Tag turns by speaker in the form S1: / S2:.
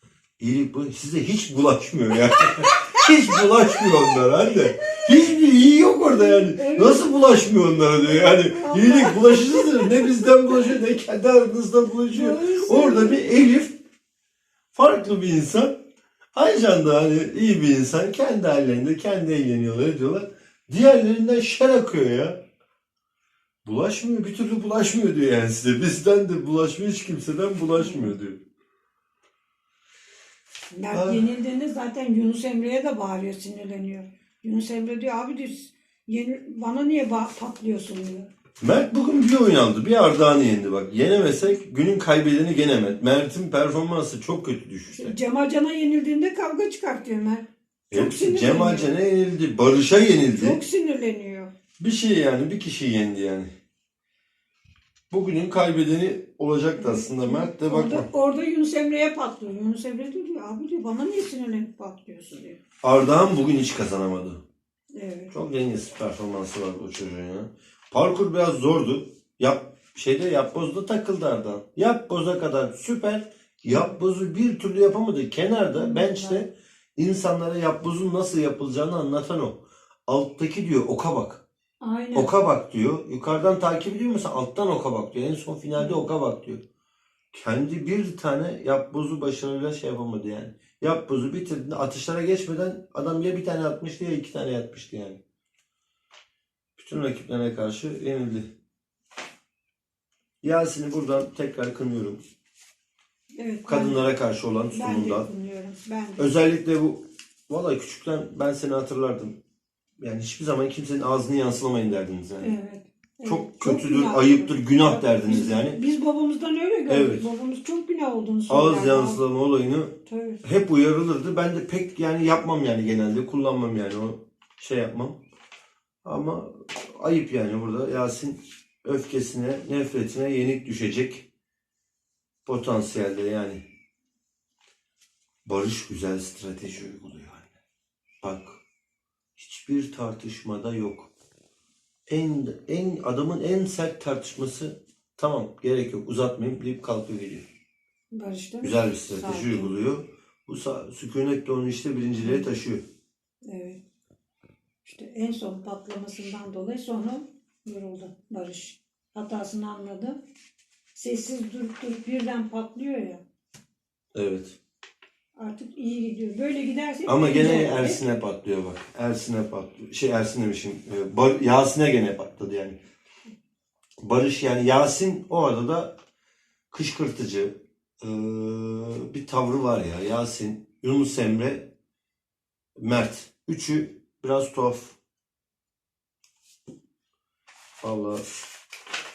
S1: İyilik bu size hiç bulaşmıyor yani. hiç bulaşmıyor onlara anne. Hiçbir iyi yok orada yani.
S2: Evet.
S1: Nasıl bulaşmıyor onlara diyor yani. İyilik bulaşıcıdır. Ne bizden bulaşıyor ne kendi aranızda bulaşıyor. Orada bir Elif farklı bir insan. Aycan da hani iyi bir insan. Kendi hallerinde kendi eğleniyorlar ediyorlar. Diğerlerinden şer akıyor ya. Bulaşmıyor. Bir türlü bulaşmıyor diyor yani size. Bizden de bulaşmıyor. Hiç kimseden bulaşmıyor diyor.
S2: Mert
S1: Ah.
S2: yenildiğinde zaten Yunus Emre'ye de bağırıyor, sinirleniyor. Yunus Emre diyor abi diyor yeni, bana niye ba- patlıyorsun diyor.
S1: Mert bugün bir oyun aldı. Bir Ardahan'ı yendi bak. Yenemesek günün kaybedeni gene Mert. Mert'in performansı çok kötü düşüşte.
S2: Cemal Can'a yenildiğinde kavga çıkartıyor Mert. Çok
S1: Hepsi
S2: sinirleniyor.
S1: Cemal Can'a yenildi. Barış'a yenildi.
S2: Çok sinirleniyor.
S1: Bir şey yani bir kişi yendi yani. Bugünün kaybedeni olacaktı aslında Mert de bakma.
S2: Orada, orada Yunus Emre'ye patlıyor. Yunus Emre diyor, diyor abi diyor bana niye sinirlenip patlıyorsun diyor.
S1: Ardahan bugün hiç kazanamadı.
S2: Evet.
S1: Çok dengesiz performansı var bu çocuğun ya. Parkur biraz zordu. Yap şeyde yapbozda takıldı Ardahan. Yapboza kadar süper. Yapbozu bir türlü yapamadı. Kenarda bench'te insanlara yapbozun nasıl yapılacağını anlatan o. Alttaki diyor oka bak.
S2: Aynen.
S1: Oka bak diyor. Yukarıdan takip ediyor musun? Alttan oka bak diyor. En son finalde oka bak diyor. Kendi bir tane yapbozu başarıyla şey yapamadı yani. Yapbozu bitirdiğinde atışlara geçmeden adam ya bir tane atmıştı ya iki tane atmıştı yani. Bütün rakiplerine karşı yenildi. Yasin'i buradan tekrar kınıyorum.
S2: Evet. ben-
S1: Kadınlara karşı olan
S2: Ben de dinliyorum. Ben de.
S1: Özellikle bu Vallahi küçükten ben seni hatırlardım. Yani hiçbir zaman kimsenin ağzını yansılamayın derdiniz yani.
S2: Evet. Evet,
S1: Çok kötüdür,
S2: günah.
S1: ayıptır, günah derdiniz
S2: biz,
S1: yani.
S2: Biz babamızdan öyle gördük.
S1: Evet.
S2: Babamız çok günah olduğunu
S1: Ağız
S2: söylerdi.
S1: yansılama olayını
S2: Tabii.
S1: hep uyarılırdı. Ben de pek yani yapmam yani genelde. Kullanmam yani o şey yapmam. Ama ayıp yani burada Yasin öfkesine, nefretine yenik düşecek potansiyelde yani. Barış güzel strateji uyguluyor anne. Bak hiçbir tartışmada yok. En en adamın en sert tartışması tamam gerek yok uzatmayayım deyip kalkıyor gidiyor.
S2: Barış'ta.
S1: Güzel bir strateji
S2: Sakin.
S1: uyguluyor. Bu sa- sükunetle onu işte birinciliğe taşıyor.
S2: Evet. İşte en son patlamasından dolayı sonra yoruldu Barış. Hatasını anladı. Sessiz durup durup birden patlıyor ya.
S1: Evet.
S2: Artık iyi gidiyor. Böyle giderse
S1: Ama
S2: iyi
S1: gene
S2: gider.
S1: Ersin'e patlıyor bak. Ersin'e patlıyor. Şey Ersin demişim. e, Bar- Yasin'e gene patladı yani. Barış yani Yasin o arada da kışkırtıcı e, bir tavrı var ya. Yasin, Yunus Emre, Mert. Üçü biraz tuhaf. Vallahi